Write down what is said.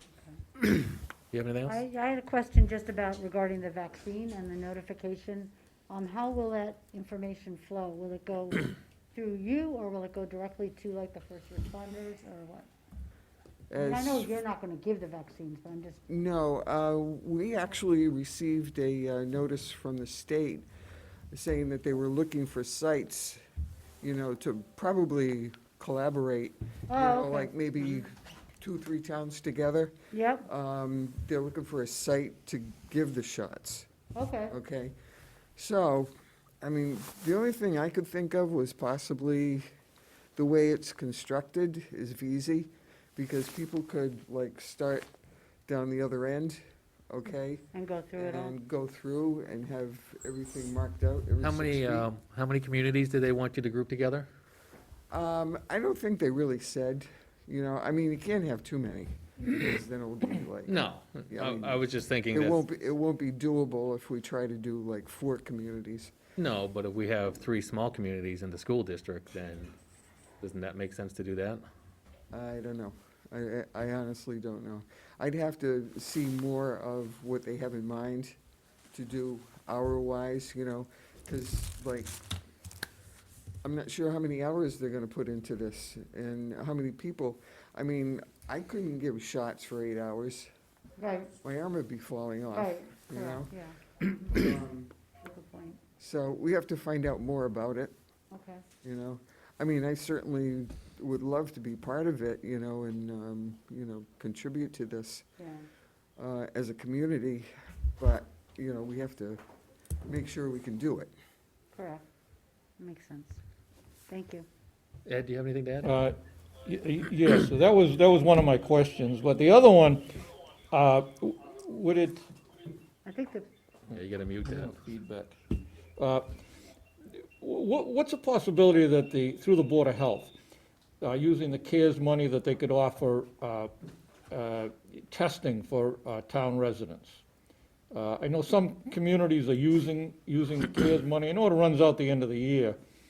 You have anything else? I, I had a question just about regarding the vaccine and the notification. Um, how will that information flow? Will it go through you, or will it go directly to like the first responders, or what? I mean, I As- know you're not gonna give the vaccines, but I'm just, No, uh, we actually received a uh, notice from the state saying that they were looking for sites, you know, to probably collaborate. you Oh, know, okay. Like maybe two, three towns together. yep, Um, They're looking for a site to give the shots, okay, okay? So, I mean, the only thing I could think of was possibly the way it's constructed is VZ, because people could, like, start down the other end, okay? and go through it all. And go through and have everything marked out every How six many, feet. um, how many communities do they want you to group together? Um, I don't think they really said, you know, I mean, you can't have too many, because then it'll be like. No, Yeah, I I mean, I was just thinking It that, won't be, it won't be doable if we try to do like four communities. no, but if we have three small communities in the school district, then doesn't that make sense to do that? I don't know. I, I I honestly don't know. I'd have to see more of what they have in mind to do hour-wise, you know, because like, I'm not sure how many hours they're gonna put into this and how many people. I mean, I couldn't give shots for eight hours. Right, My arm would be falling off. right, you correct, know? yeah, Um, good point, So we have to find out more about it. okay. you know? I mean, I certainly would love to be part of it, you know, and, um, you know, contribute to this, Yeah, uh, as a community, but, you know, we have to make sure we can do it. correct. Makes sense. Thank you. Ed, do you have anything to Oh. add? Uh, y- y- Yes, so that was, that was one of my questions, but the other one, uh, w- would it, I think the, Yeah, you gotta mute that. feedback. Uh, wh- What's a possibility that the, through the Board of Health, uh, using the CARES money that they could offer uh, uh, testing for uh, town residents? Uh, I know some communities are using, using the CARES money. I know it runs out the end of the year.